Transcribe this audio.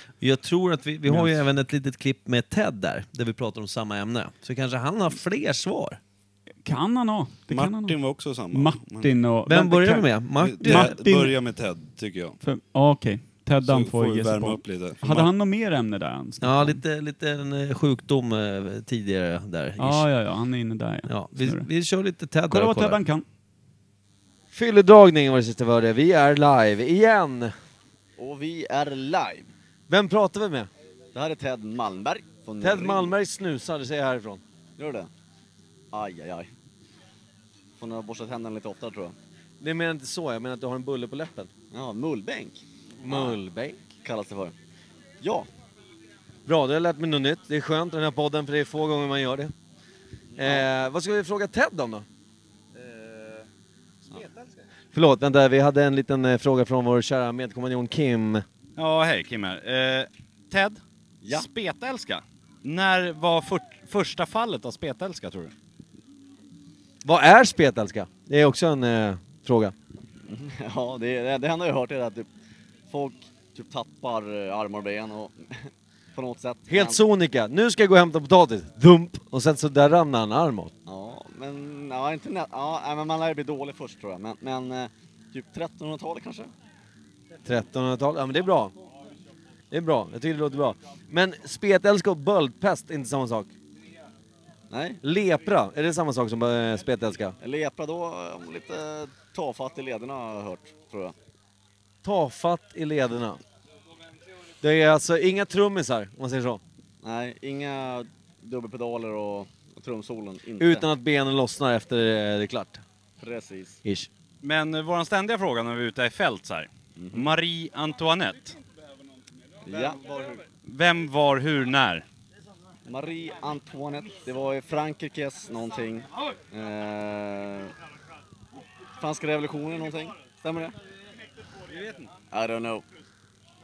Jag tror att vi, vi har ju även ett litet klipp med Ted där, där vi pratar om samma ämne. Så kanske han har fler svar. Kan han ha? Det kan han ha. Martin var också samma. Martin och... Vem börjar kan- vi med? Martin? Martin. Martin- Börja med Ted, tycker jag. För- Ja, Okej, Ted Så Damm får får vi ge sig värma på. upp lite. Hade han något mer ämne där? Han snackade Ja, om? lite, lite en eh, sjukdom eh, tidigare där. ish. Ja, ja, ja, han är inne där ja. Ja, vi, Snurra. vi kör lite Ted Kolla vad Ted han kan. Fylledragning var det sista vi hörde. Vi är live igen. Och vi är live. Vem pratar vi med? Det här är Ted Malmberg. Från Ted Ring- Malmberg snusar, det säger jag härifrån. Gör det? Aj, aj, aj. Får nog ha borstat händerna lite oftare tror jag. Det menar inte så, jag menar att du har en bulle på läppen. Ja, mullbänk. Mullbänk. Kallas det för. Ja. Bra, då har jag lärt mig något nytt. Det är skönt den här podden för det är få gånger man gör det. Eh, vad ska vi fråga Ted om då? Förlåt, vänta. Vi hade en liten eh, fråga från vår kära medkompanjon Kim. Ja, hej Kim här. Eh, Ted, spetälska. När var för- första fallet av spetälska tror du? Vad är spetälska? Det är också en eh, fråga. Ja, det, det, det enda jag har hört är att typ, folk typ tappar eh, armar och ben och på något sätt. Helt sonika. Nu ska jag gå och hämta potatis. Dump! Och sen så där ramlar en arm åt. Ja, men ja, inte nä- ja, nej, men man lär ju bli dålig först tror jag. Men, men eh, typ 1300-talet kanske? 1300-tal. Ja men det är bra. Det är bra. Jag tycker det låter bra. Men spetälska och böldpest är inte samma sak. Nej. Lepra, är det samma sak som eh, spetälska? Lepra då, eh, lite tafatt i lederna har jag hört tror jag. Tafatt i lederna. Det är alltså inga trummisar, om man säger så. Nej, inga dubbelpedaler och och trumsolon. Inte. Utan att benen lossnar efter eh, det är klart. Precis. Ish. Men eh, våran ständiga fråga när vi är ute i fält så här. Mhm. Marie Antoinette. Ja. Vem var hur när? Marie Antoinette, det var i Frankrikes någonting. Eh, franska revolutionen någonting. Stämmer det? I don't know. Mm.